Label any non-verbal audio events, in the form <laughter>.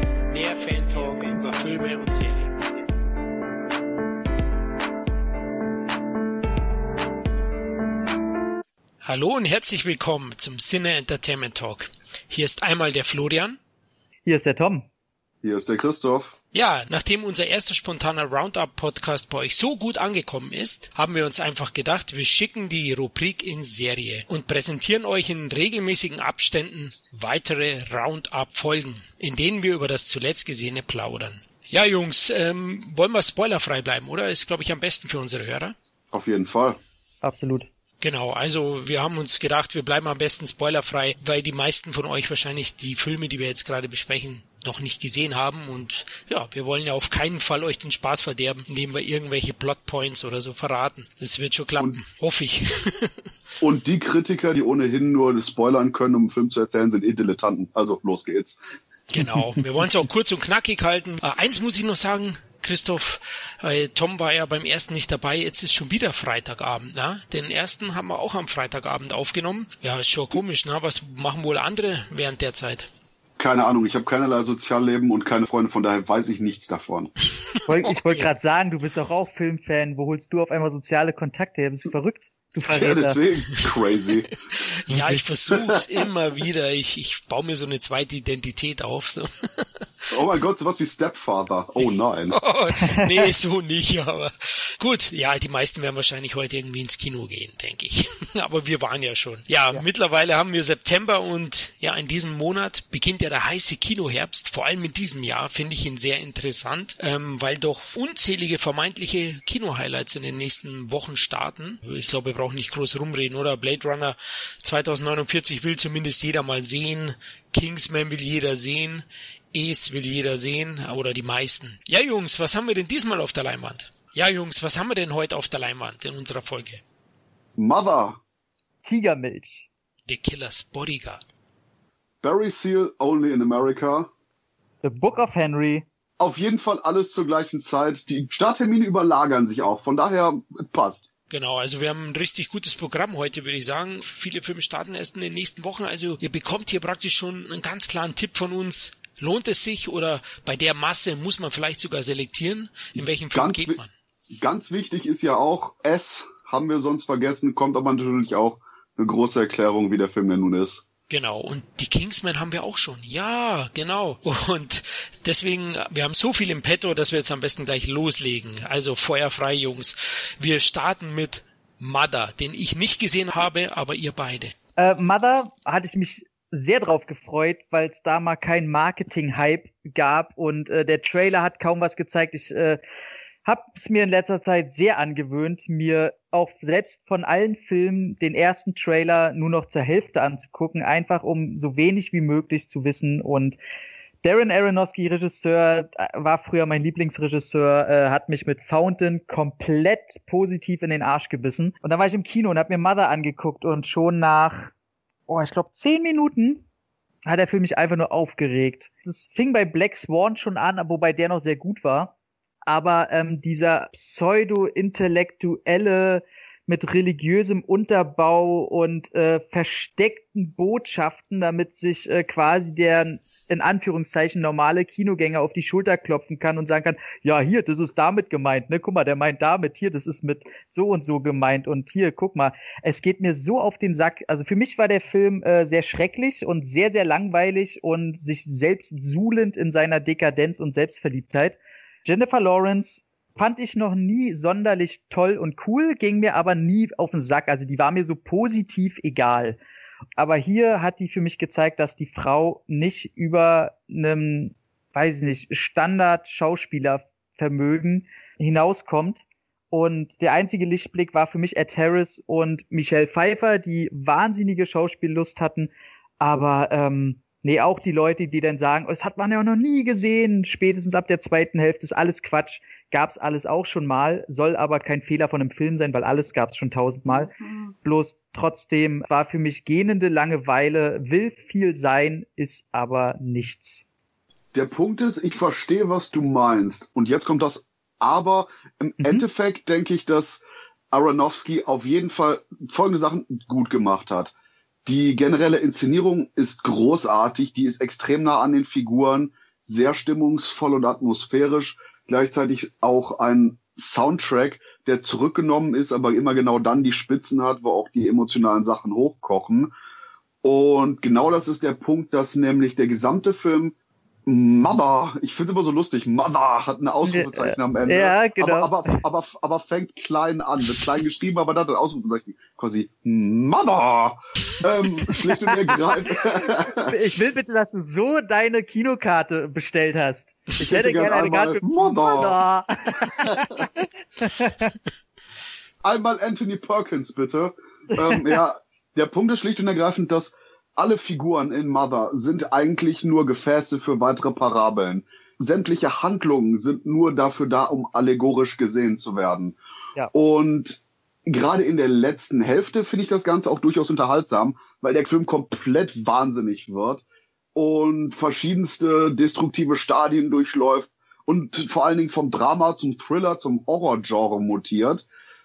Mehr Fan Talk über Filme und Serien. Hallo und herzlich willkommen zum Sinne Entertainment Talk. Hier ist einmal der Florian. Hier ist der Tom. Hier ist der Christoph. Ja, nachdem unser erster spontaner Roundup-Podcast bei euch so gut angekommen ist, haben wir uns einfach gedacht, wir schicken die Rubrik in Serie und präsentieren euch in regelmäßigen Abständen weitere Roundup-Folgen, in denen wir über das zuletzt Gesehene plaudern. Ja, Jungs, ähm, wollen wir spoilerfrei bleiben, oder? Ist, glaube ich, am besten für unsere Hörer. Auf jeden Fall. Absolut. Genau, also wir haben uns gedacht, wir bleiben am besten spoilerfrei, weil die meisten von euch wahrscheinlich die Filme, die wir jetzt gerade besprechen, noch nicht gesehen haben und ja, wir wollen ja auf keinen Fall euch den Spaß verderben, indem wir irgendwelche Plotpoints oder so verraten. Das wird schon klappen, und, hoffe ich. <laughs> und die Kritiker, die ohnehin nur spoilern können, um einen Film zu erzählen, sind eh Dilettanten. Also los geht's. Genau, <laughs> wir wollen es auch kurz und knackig halten. Äh, eins muss ich noch sagen, Christoph, äh, Tom war ja beim ersten nicht dabei, jetzt ist schon wieder Freitagabend, ne? Den ersten haben wir auch am Freitagabend aufgenommen. Ja, ist schon komisch, ne? Was machen wohl andere während der Zeit? Keine Ahnung, ich habe keinerlei Sozialleben und keine Freunde, von daher weiß ich nichts davon. Ich wollte wollt gerade sagen, du bist doch auch Filmfan. Wo holst du auf einmal soziale Kontakte her? Bist du verrückt? Du Ja, deswegen crazy. ja, ich versuch's immer wieder. Ich, ich baue mir so eine zweite Identität auf. So. Oh mein Gott, sowas wie Stepfather. Oh nein. <laughs> oh, nee, so nicht, aber gut. Ja, die meisten werden wahrscheinlich heute irgendwie ins Kino gehen, denke ich. <laughs> aber wir waren ja schon. Ja, ja, mittlerweile haben wir September und ja, in diesem Monat beginnt ja der heiße Kinoherbst. Vor allem in diesem Jahr finde ich ihn sehr interessant, ähm, weil doch unzählige vermeintliche Kino-Highlights in den nächsten Wochen starten. Ich glaube, wir brauchen nicht groß rumreden, oder? Blade Runner 2049 will zumindest jeder mal sehen. Kingsman will jeder sehen. Es will jeder sehen oder die meisten. Ja, Jungs, was haben wir denn diesmal auf der Leinwand? Ja, Jungs, was haben wir denn heute auf der Leinwand in unserer Folge? Mother. Tigermilch. The Killer's Bodyguard. Barry Seal Only in America. The Book of Henry. Auf jeden Fall alles zur gleichen Zeit. Die Starttermine überlagern sich auch. Von daher passt. Genau, also wir haben ein richtig gutes Programm heute, würde ich sagen. Viele Filme starten erst in den nächsten Wochen. Also ihr bekommt hier praktisch schon einen ganz klaren Tipp von uns. Lohnt es sich oder bei der Masse muss man vielleicht sogar selektieren, in welchem Film ganz geht man? Ganz wichtig ist ja auch, S haben wir sonst vergessen, kommt aber natürlich auch eine große Erklärung, wie der Film denn nun ist. Genau, und die Kingsmen haben wir auch schon. Ja, genau. Und deswegen, wir haben so viel im Petto, dass wir jetzt am besten gleich loslegen. Also feuerfrei, Jungs. Wir starten mit Mother, den ich nicht gesehen habe, aber ihr beide. Äh, Mother hatte ich mich sehr drauf gefreut, weil es da mal kein Marketing-Hype gab und äh, der Trailer hat kaum was gezeigt. Ich äh, habe es mir in letzter Zeit sehr angewöhnt, mir auch selbst von allen Filmen den ersten Trailer nur noch zur Hälfte anzugucken, einfach um so wenig wie möglich zu wissen. Und Darren Aronofsky, Regisseur, äh, war früher mein Lieblingsregisseur, äh, hat mich mit Fountain komplett positiv in den Arsch gebissen. Und dann war ich im Kino und habe mir Mother angeguckt und schon nach oh, ich glaube, zehn Minuten hat der Film mich einfach nur aufgeregt. Das fing bei Black Swan schon an, wobei der noch sehr gut war. Aber ähm, dieser pseudo-intellektuelle mit religiösem Unterbau und äh, versteckten Botschaften, damit sich äh, quasi der in Anführungszeichen normale Kinogänger auf die Schulter klopfen kann und sagen kann, ja, hier, das ist damit gemeint, ne? Guck mal, der meint damit, hier, das ist mit so und so gemeint und hier, guck mal, es geht mir so auf den Sack. Also für mich war der Film äh, sehr schrecklich und sehr, sehr langweilig und sich selbst suhlend in seiner Dekadenz und Selbstverliebtheit. Jennifer Lawrence fand ich noch nie sonderlich toll und cool, ging mir aber nie auf den Sack. Also die war mir so positiv egal. Aber hier hat die für mich gezeigt, dass die Frau nicht über einem, weiß ich nicht, Standard-Schauspielervermögen hinauskommt. Und der einzige Lichtblick war für mich Ed Harris und Michelle Pfeiffer, die wahnsinnige Schauspiellust hatten. Aber ähm, nee, auch die Leute, die dann sagen, oh, das hat man ja noch nie gesehen, spätestens ab der zweiten Hälfte ist alles Quatsch gab's alles auch schon mal, soll aber kein Fehler von einem Film sein, weil alles gab's schon tausendmal. Mhm. Bloß trotzdem war für mich gähnende Langeweile, will viel sein, ist aber nichts. Der Punkt ist, ich verstehe, was du meinst. Und jetzt kommt das aber. Im mhm. Endeffekt denke ich, dass Aronofsky auf jeden Fall folgende Sachen gut gemacht hat. Die generelle Inszenierung ist großartig, die ist extrem nah an den Figuren, sehr stimmungsvoll und atmosphärisch, gleichzeitig auch ein Soundtrack, der zurückgenommen ist, aber immer genau dann die Spitzen hat, wo auch die emotionalen Sachen hochkochen. Und genau das ist der Punkt, dass nämlich der gesamte Film Mother, ich finde es immer so lustig, Mother hat eine Ausrufezeichen am Ende. Ja, genau. Aber, aber, aber, aber fängt klein an, mit klein geschrieben, aber dann ein Ausrufezeichen. Quasi Mother. Ähm, schlicht und ergreifend. <laughs> ich will bitte, dass du so deine Kinokarte bestellt hast. Ich, ich hätte, hätte gerne eine Karte Mother. Mother. <laughs> einmal Anthony Perkins, bitte. Ähm, ja, der Punkt ist schlicht und ergreifend, dass alle Figuren in Mother sind eigentlich nur Gefäße für weitere Parabeln. Sämtliche Handlungen sind nur dafür da, um allegorisch gesehen zu werden. Ja. Und gerade in der letzten Hälfte finde ich das Ganze auch durchaus unterhaltsam, weil der Film komplett wahnsinnig wird und verschiedenste destruktive Stadien durchläuft und vor allen Dingen vom Drama zum Thriller zum Horrorgenre mutiert,